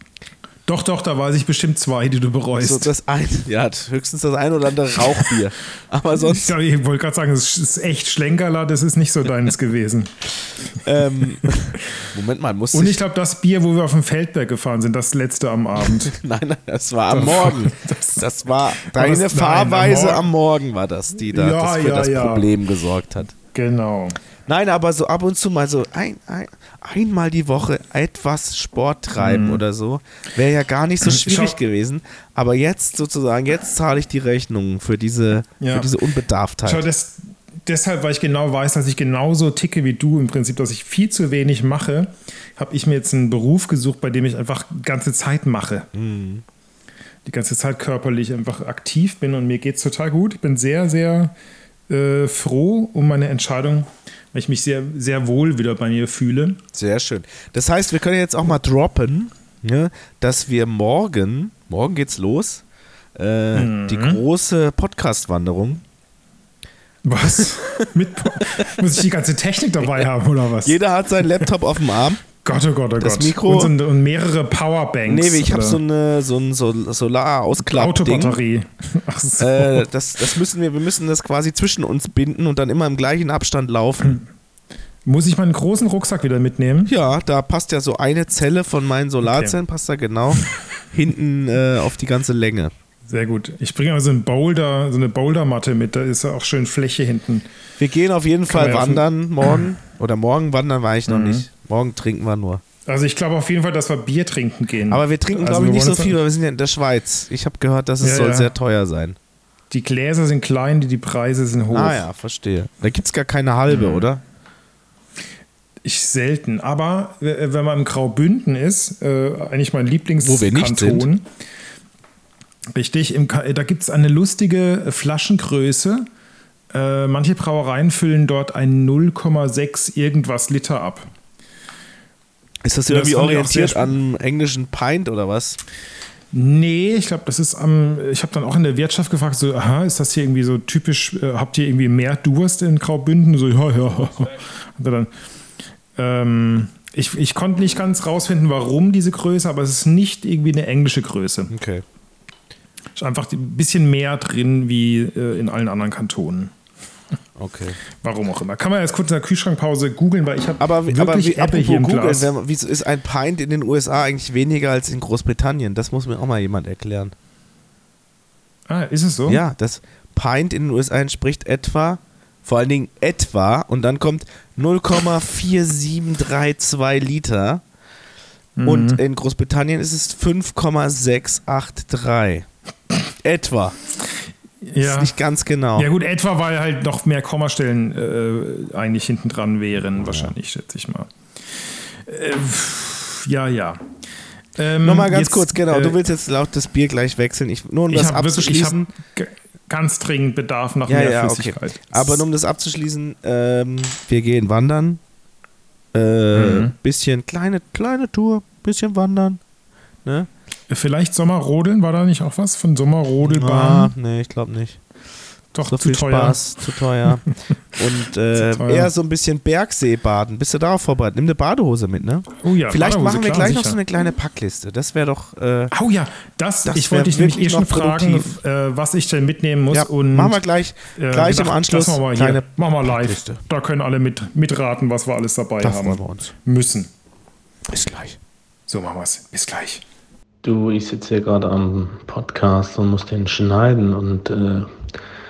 Doch, doch, da weiß ich bestimmt zwei, die du bereust. so das ein, ja, höchstens das ein oder andere Rauchbier. Aber ich sonst glaub, ich wollte gerade sagen, es ist echt Schlenkerler, das ist nicht so deines gewesen. ähm, Moment mal, muss Und ich glaube, das Bier, wo wir auf dem Feldberg gefahren sind, das letzte am Abend. Nein, nein, das war am Morgen. Das, war das- deine nein, am Fahrweise Morgen. am Morgen war das, die da Ja, das für ja, das ja. Problem gesorgt hat. genau. Nein, aber so ab und zu mal so ein, ein, einmal die Woche etwas Sport treiben oder so, wäre ja gar nicht so schwierig Mhm. Schau- gewesen. Aber jetzt sozusagen, jetzt zahle ich die Rechnung für diese, Ja. für diese Unbedarftheit. Schau, das, deshalb, weil ich genau weiß, dass ich genauso ticke wie du im Prinzip, dass ich viel zu wenig mache, habe ich mir jetzt einen Beruf gesucht, bei dem ich einfach ganze Zeit mache. Hm. Die ganze Zeit körperlich einfach aktiv bin und mir geht es total gut. Ich bin sehr, sehr äh, froh um meine Entscheidung, weil ich mich sehr, sehr wohl wieder bei mir fühle. Sehr schön. Das heißt, wir können jetzt auch mal droppen, ne, dass wir morgen, morgen geht's los, äh, Mhm. die große Podcast-Wanderung. Was? Mit, muss ich die ganze Technik dabei haben oder was? Jeder hat seinen Laptop auf dem Arm. Gott, oh Gott, oh Das Gott. Mikro- und, so- und mehrere Powerbanks. Nee, ich habe oder so, eine, so ein Sol Solar-Ausklapp-Ding. Autobatterie. Ach so. Äh, das, das müssen wir, wir müssen das quasi zwischen uns binden und dann immer im gleichen Abstand laufen. Muss ich meinen großen Rucksack wieder mitnehmen? Ja, da passt ja so eine Zelle von meinen Solarzellen, passt da genau hinten äh, auf die ganze Länge. Sehr gut. Ich bringe also einen Boulder, so eine Bouldermatte mit, da ist ja auch schön Fläche hinten. Wir Mhm. gehen auf jeden Fall man ja auf den- wandern morgen. Oder morgen wandern war ich noch nicht. Morgen trinken wir nur. Also ich glaube auf jeden Fall, dass wir Bier trinken gehen. Aber wir trinken, Also glaube ich, wir nicht wollen so viel, uns- weil wir sind ja in der Schweiz. Ich habe gehört, dass es Ja, soll ja. sehr teuer sein. Die Gläser sind klein, die, die Preise sind hoch. Ah ja, verstehe. Da gibt es gar keine halbe, oder? Ich selten. Aber äh, wenn man im Graubünden ist, äh, eigentlich mein Lieblingskanton. Wo wir nicht sind. Richtig, im, Ka- äh, da gibt es eine lustige Flaschengröße. Äh, manche Brauereien füllen dort ein 0,6 irgendwas Liter ab. Ist das Das irgendwie fand ich auch orientiert sehr am englischen Pint oder was? Nee, ich glaube, das ist am. Ich habe dann auch in der Wirtschaft gefragt, so, aha, ist das hier irgendwie so typisch? Äh, habt ihr irgendwie mehr Durst in Graubünden? So, ja, ja. Hat er dann, ähm, ich ich konnte nicht ganz rausfinden, warum diese Größe, aber es ist nicht irgendwie eine englische Größe. Okay. Ist einfach ein bisschen mehr drin wie äh, in allen anderen Kantonen. Okay. Warum auch immer. Kann man jetzt kurz in der Kühlschrankpause googeln, weil ich habe Aber, wirklich aber wie, Apple apropos hier im Google, Glas. wenn, wieso ist ein Pint in den USA eigentlich weniger als in Großbritannien? Das muss mir auch mal jemand erklären. Ah, ist es so? Ja, das Pint in den USA entspricht etwa, vor allen Dingen etwa, und dann kommt 0,4732 Liter. Mhm. Und in Großbritannien ist es 5,683. Etwa. ja. Ist nicht ganz genau. Ja, gut, etwa, weil halt noch mehr Kommastellen äh, eigentlich hinten dran wären, wahrscheinlich, schätze ich mal. Äh, pff, ja, ja. Ähm, Nochmal ganz jetzt, kurz, genau. äh, du willst jetzt laut das Bier gleich wechseln. Ich, nur um ich das hab wirklich, ich abzuschließen. habe ganz dringend Bedarf nach mehr Flüssigkeit. Aber nur um das abzuschließen, ähm, wir gehen wandern. Äh, Mhm. Bisschen kleine, kleine Tour, bisschen wandern. Ne? Äh, Vielleicht Sommerrodeln, war da nicht auch was von Ah, Sommerrodelbahn? nee, ich glaube nicht. Doch, so zu viel teuer. Spaß, zu teuer. Und äh, Zu teuer. eher so ein bisschen Bergsee baden. Bist du darauf vorbereitet? Nimm eine Badehose mit, ne? Oh ja, Vielleicht Badehose, machen wir klar, gleich noch sicher. so eine kleine Packliste. Das wäre doch. Äh, Oh ja, das, Das ich wollte wär dich nämlich eh wirklich schon noch fragen, produktiv. äh, was ich denn mitnehmen muss. ja, und machen wir gleich, Äh, gleich im gedacht, Anschluss. Das machen wir, hier. kleine machen wir live. Packliste. Da können alle mit, mitraten, was wir alles dabei Das haben wollen wir uns. müssen. Bis gleich. So machen wir es. Bis gleich. Du, ich sitze hier gerade am Podcast und muss den schneiden und äh,